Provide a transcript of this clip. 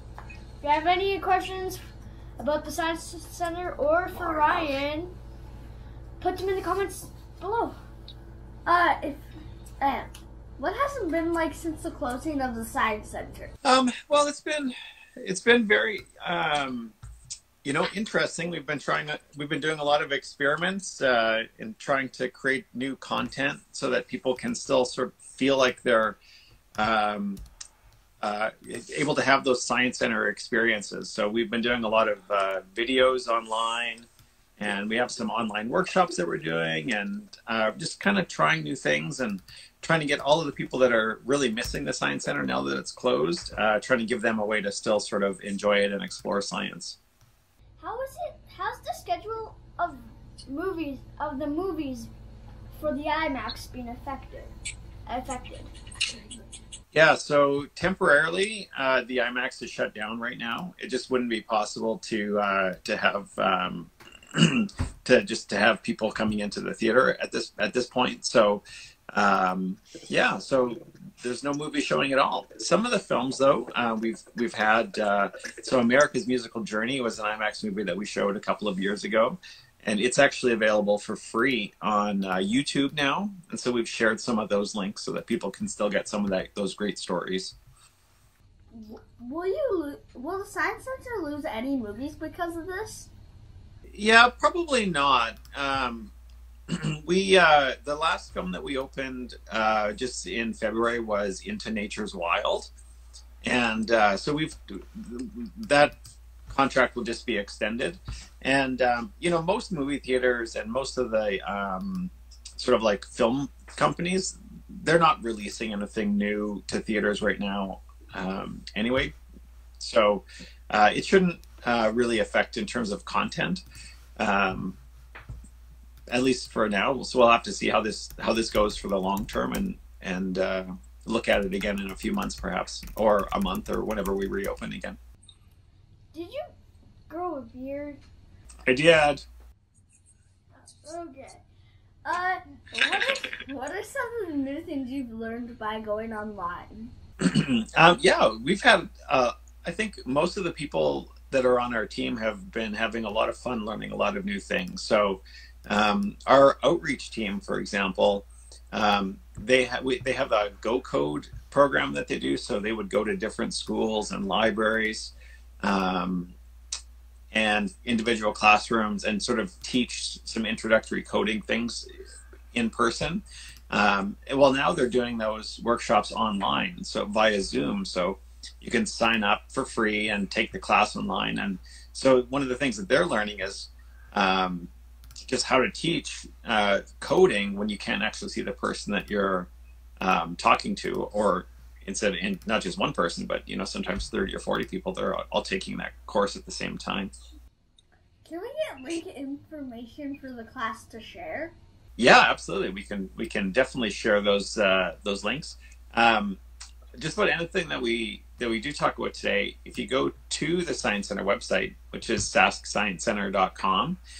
If you have any questions about the Science Center or for Ryan, put them in the comments below. Uh, if, uh, what has it been like since the closing of the Science Center? Um, well, it's been it's been very um, you know interesting. We've been trying we've been doing a lot of experiments uh, in trying to create new content so that people can still sort of feel like they're um, uh, able to have those science center experiences. So we've been doing a lot of uh, videos online, and we have some online workshops that we're doing, and uh, just kind of trying new things and trying to get all of the people that are really missing the science center now that it's closed, uh, trying to give them a way to still sort of enjoy it and explore science. How is it? How's the schedule of movies of the movies for the IMAX being affected? Affected. Yeah, so temporarily, uh, the IMAX is shut down right now. It just wouldn't be possible to uh, to have um, to just to have people coming into the theater at this at this point. So um, yeah, so there's no movie showing at all. Some of the films, though, uh, we've we've had. Uh, so America's Musical Journey was an IMAX movie that we showed a couple of years ago, and it's actually available for free on uh, YouTube now. And so we've shared some of those links so that people can still get some of that those great stories. Will you? Will the Science Center lose any movies because of this? Yeah, probably not. Um, we uh, the last film that we opened uh, just in February was Into Nature's Wild, and uh, so we've that contract will just be extended. And um, you know, most movie theaters and most of the um, sort of like film companies, they're not releasing anything new to theaters right now, um, anyway. So uh, it shouldn't uh, really affect in terms of content. Um, at least for now. So we'll have to see how this how this goes for the long term and and uh, look at it again in a few months, perhaps, or a month, or whenever we reopen again. Did you grow a beard? I did. Okay. Uh, what are, what are some of the new things you've learned by going online? um, yeah, we've had. Uh, I think most of the people that are on our team have been having a lot of fun learning a lot of new things. So um, our outreach team, for example, um, they have they have a Go Code program that they do. So they would go to different schools and libraries um, and individual classrooms and sort of teach some introductory coding things in person. Um, well, now they're doing those workshops online, so via Zoom. So you can sign up for free and take the class online. And so one of the things that they're learning is um, just how to teach uh, coding when you can't actually see the person that you're um, talking to, or instead, in not just one person, but you know sometimes thirty or forty people that are all taking that course at the same time. Can we get link information for the class to share? Yeah, absolutely. We can we can definitely share those uh, those links. Um, just about anything that we that we do talk about today, if you go to the Science Center website, which is sasksciencecenter.com,